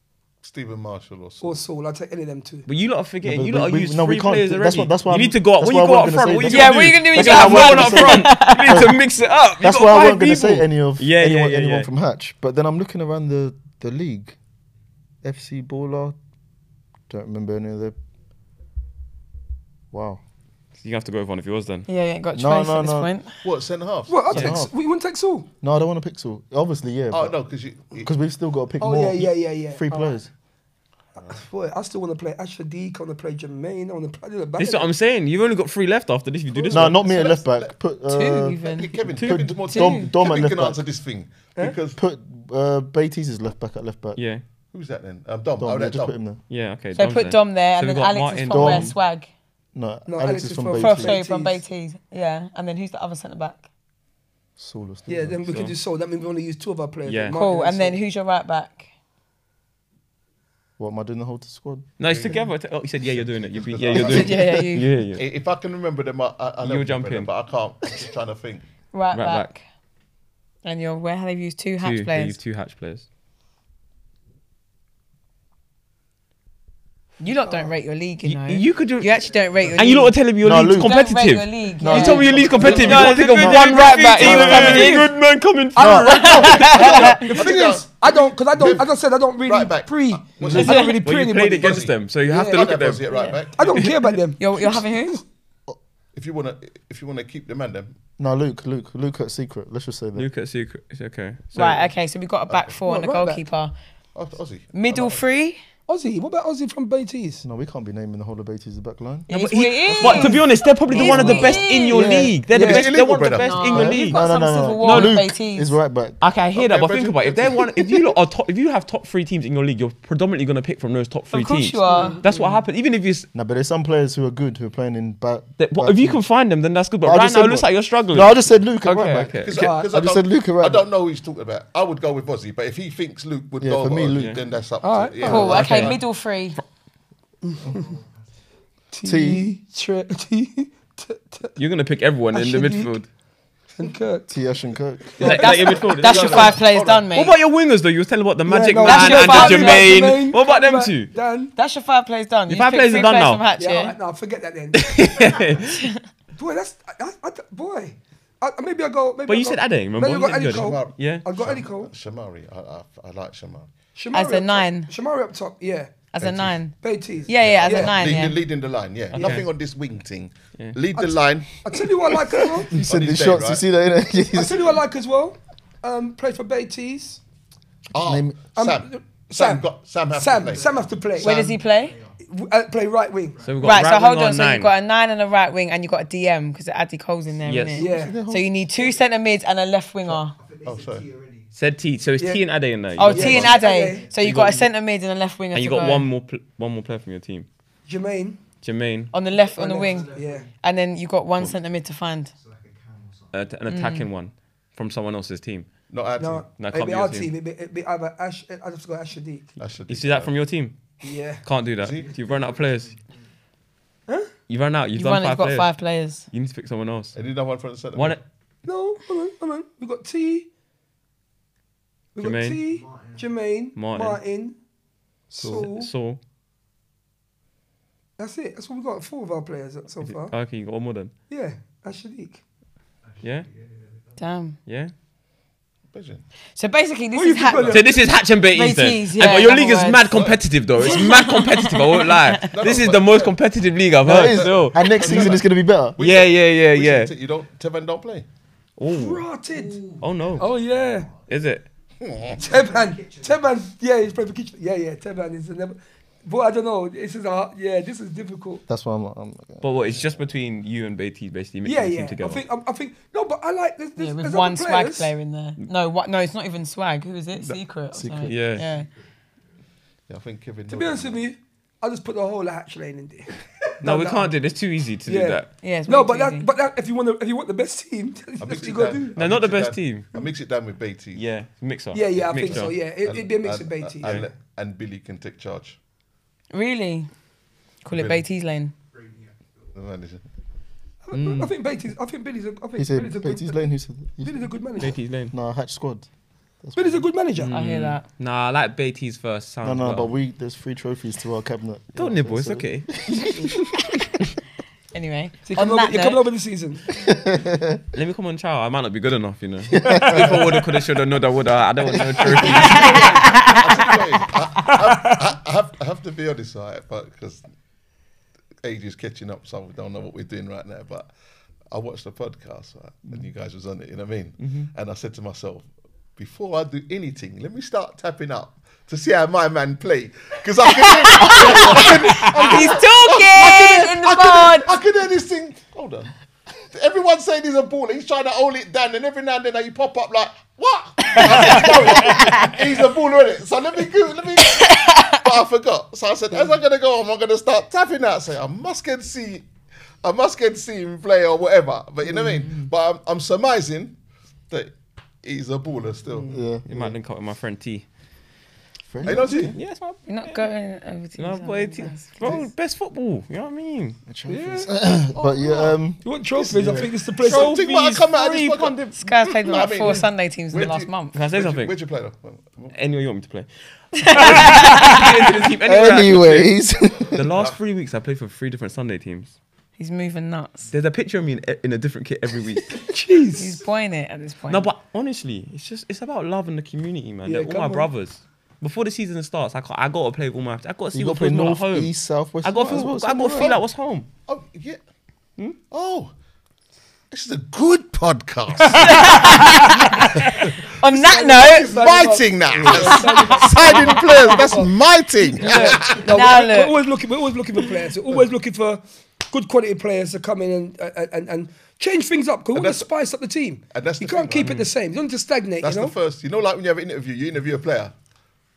Stephen Marshall or Saul. Or Saul. I'll take any of them two. But you lot are forgetting. No, but you lot we- are we- used no, we three can't. players That's already. what- that's why you I'm- need to go up. that's When why you I go up wasn't front, gonna what are you say that. Yeah, gonna what are you gonna do when That's you go why up I wasn't front? up front? You need to mix it up. You That's got why I five wasn't going to say people. any of Yeah, yeah, anyone, yeah, anyone yeah. from Hatch. But then I'm looking around the, the league. FC Baller. Don't remember any of the. Wow. You have to go with one of yours then. Yeah, you ain't got a No, choice no, at this no. point. What centre half? Well, I'll Yeah. Oh. take. S- We wouldn't take Saul. No, I don't want a pixel. Obviously, yeah. Oh no, because you. you- Because we've still got to pick Oh, more. yeah, yeah, yeah, yeah. Three All players. Boy, I still want to play Ashford Deek. I want to play Jermaine. I want to play. I did a This is what I'm saying. You've only got three left after this. If you do this, No, one. not me at So left let's- back. Put two uh, even. Kevin, Two. Kevin's more. Dom, Dom at Kevin left can back. answer this thing because Put uh, Beatties is left back at left back. Yeah, who's that then? Um, Dom. Dom, oh, yeah, that's just Dom. put him there. yeah, okay. So Dom's put Dom there, and So we've then got Alex is Martin, from where? Dom. Swag. No, No, Alex, is from From, Beatties. sorry, from BTs. Yeah, and then who's the other centre back? Saul is still Yeah, there. then we can So- do Saul. That means we only use two of our players. Yeah. Martin Cool. And then Saul. who's your right back? What am I doing the whole squad? No, it's together. Oh, you said yeah, you're doing it. You've been, yeah, you're yeah, doing it. yeah, you. Yeah, yeah. I- If I can remember them, I, I, I You'll remember jump them, in. but I can't. I'm just trying to think. Right, Right back. back. And you're where they've used two Two, hatch yeah, players. you've two hatch players. You lot don't rate your league, you You- know. you could do- You actually don't rate your And league. you lot were telling me your No, league's Luke. Don't rate your competitive. league, No, yeah. You told me your league's competitive. No, you the think of good- one right back. no, even no, having a good man coming. The thing is, I don't, because I don't, as I said, I don't really Right back. pre. Uh, I what's his don't name? really Well, pre you played anybody. against them, so you have to Yeah. look at them. Buzzy at right back. I don't care about them. You're, you're having who? If you wanna, if you wanna keep the man, then No, Luke, Luke, Luke at secret. Let's just say that. Look at secret. It's okay. So, right, okay, so we've got a back four What, and a right back? goalkeeper. Oz- Ozzy. Middle three? Ozzy, what about Ozzy from BTS? No, we can't be naming the whole of Beatties the back line. It's But, he- weird. but to be honest, they're probably the It's one of the what best it in your is. league. They're Yeah. the It's best. They're illegal, one of the brother. best in your No. league. You've got some civil war no, with Luke Beatties. is right back. Okay, I hear that, Okay, but but think you- about it. If they're one, if you lot are top, if you have top three teams in your league, you're predominantly going to pick from those top three course teams. you are. That's what happened. Even if you, s- No, but there's some players who are good who are playing in back. that, well, back if you team. can find them, then that's good. But I right just now, said it looks what- like you're struggling. No, I just said Luke at Okay, right back. okay. Because Alright. I just said Luke at right I don't back. know who he's talking about. I would go with Ozzy, but if he thinks Luke would Yeah, for go with me, Ozzy, Luke. then that's up Alright, to yeah. Cool, Yeah. okay, Okay. middle three. T. Tre- T. T. T. You're going to pick everyone in the Actually, midfield. And Kurt. T. Ash and Kirk. Is that- is that your midfield? That's your five players done, What mate. about your wingers though? You were telling about the Magic no, that's Man your and five. the Jermaine. Jermaine, What about them Kurt, two? Dan. That's your five players done. Your You've five picked players three are done players now. From Hatch, Yeah, yeah? all right, no, forget that then. boy, that's. I, I, I- boy. I, maybe I go. Maybe But I you go, said Ade, remember? Maybe I got Wasn't he Eddie good? Cole. Yeah. I got Eddie Cole. Shamari, I, I, I like Shamari. Shamari As a up top. nine. Shamari up top, yeah. As a nine. Beatties. Yeah, yeah, as a Lead- nine, Leading, yeah. the line, yeah. Nothing on this wing thing. Lead the line. I tell you what I like as well. You said his the day, shots. You right? see that? innit? I tell you what I like as well. Um, play for Beatties. Ah, Name- Um, Sam. Sam. got- Sam has to Sam, play. Sam have to play. Where does he play? W- uh, play right wing. So we've got Right, so Ratman hold on. So nine. you've got a nine and a right wing, and you've got a DM because Addy Cole's in there, Yes. not it? Yeah. So you need two centre mids and a left winger. I think they Oh, said sorry. T already. Said T. So it's Yeah. T and Ade in there. Oh, You got T and one. Ade. Ade. So You you've got a got- centre mid and a left winger. And you to got go. one more pl- one more player from your team. Jermaine. Jermaine, on the left, on the wing, Yeah. and then you've got one centre mid to find. So like a cam or something. uh, t- an attacking Mm. one from someone else's team. Not No, our team. No, it can't it'd be be our your team. team. It'd be, it'd be either Ash. I'd have to go Ash Shadiq. That should You be- see that from your team? Yeah. Can't do that. See? You've run out of players. You've run out. You've, You've, done won, five you've got players. five players. You need to pick someone else. And you know one from the centre. One. No, hold on, hold on. We got T. We got Jermaine. T. Jermaine. Martin. Martin. Saul. Saul. That's it. That's what we got. Four of our players so Is it- uh, far. Okay, you got one more then. Yeah. Ash Shadiq. Yeah, Damn. yeah. Vision. So basically, this What is you people ha- are- So this is Hatch and Beatties then. Beatties, yeah, but your in league other is words. mad competitive though. It's mad competitive. I won't lie. No, no, this is but- the most competitive league I've No, heard. it is. still. And next season it's going to be better. Yeah, yeah, yeah, We yeah. should t- You don't. Tevan don't play. Oh, Rotted. oh no. Oh yeah. Is it? Teban. Teban. Yeah, he's playing for Kitchen. Yeah, yeah. Teban is another. But I don't know. This is a yeah. This is difficult. That's why I'm. I'm But what? It's just between you and Beatties basically mixing Yeah, the yeah. team I together. think. um, I, I think. No, but I like. There's, there's, Yeah, with there's one other swag players. player in there. No, what, no, it's not even swag. Who is it? Secret. or Secret. something. Yeah. yeah. Yeah, I think Kevin. To be honest with you, I just put the whole hatch lane in there. no, we no. can't do this. Too easy to Yeah. do that. Yeah, it's no, way but too easy. that, but that, if you want to, if you want the best team, that's I what mix you it got to down. do. No, I not mix the it best down- team. I mix it down with Beatty. Yeah, mixer. Yeah, yeah, I think Mixer. so. Yeah, it, it'd be a mix and, of Beatty. And, and Billy can take charge. Really? Call it Beatty's Lane. The manager. I- I Mm. think Beatty's. I think Billy's. A, I He think said, Billy's a Beatty's good. Lane, who said, he Billy's a said good manager. Beatty's Lane. no, Hatch Squad. That's Billy's a good manager. Mm. I Hmm. hear that. Nah, I like Beatty's first No, sound. no, well. but we there's three trophies to our cabinet. Oh, Don't Yeah, nibble, it's so- okay. Anyway, So you're on coming, that over, you're coming note, over this season. Let me come on trial. I might not be good enough, you know. if I woulda, coulda, shoulda, knoulda, woulda, I don't want no trophies. I, I, I, have, I have to be honest, right? But because age is catching up, so we don't know what we're doing right now. But I watched the podcast, right? And you guys was on it. You know what I mean? And I said to myself, before I do anything, let me start tapping up to see how my man play, because I can. he's talking in the I pod. could, I could hear this thing. Hold on. Everyone's saying he's a baller. He's trying to hold it down, and every now and then like, you pop up like, what? I said, "No, he's a baller, is it? So let me go. Let me. But I forgot. So I said, as I'm gonna go, on, I'm gonna start tapping out. Say, I must get see, I must get see him play or whatever. But you know what I mean. Mm. But I'm, I'm surmising that he's a baller still. Mm. Yeah. you might link up with my friend T. Fair Hey, enough. don't you? Yes, my You're not going over to No, East boy, London, T- that's- bro, best football. You know what I mean? Trophies. but yeah, um, You want trophies? I think this is the place. Something might come out of this free podcast. content. Sky's played with I like mean, four Sunday teams in where the do last you- month. Can I say Where'd you- something? Where'd you play though? Anywhere you want me to play. Into the team, anywhere I- anyways, The last three weeks, I played for three different Sunday teams. He's moving nuts. There's a picture of me in, in a different kit every week. He's Jeez. boying it at this point. no, but honestly, it's just it's about love and the community, man. Yeah, They're all come my on. brothers. Before the season starts, I can't, I gotta play with all my. I gotta see you got what to play plays well at north, home. east, south, west. I gotta feel. I gotta feel like what's home. Oh yeah. Oh, this is a good podcast. on that note, my thing now. Signing players. That's my thing. No, Now we're, we're look. always looking. We're always looking for players. We're always looking for good quality players to come in and and, and, and change things up. Because we want to that's- spice up the team. and that's you the can't thing, keep it the same. You don't want to stagnate. That's you know. the first. You know, like when you have an interview, you interview a player.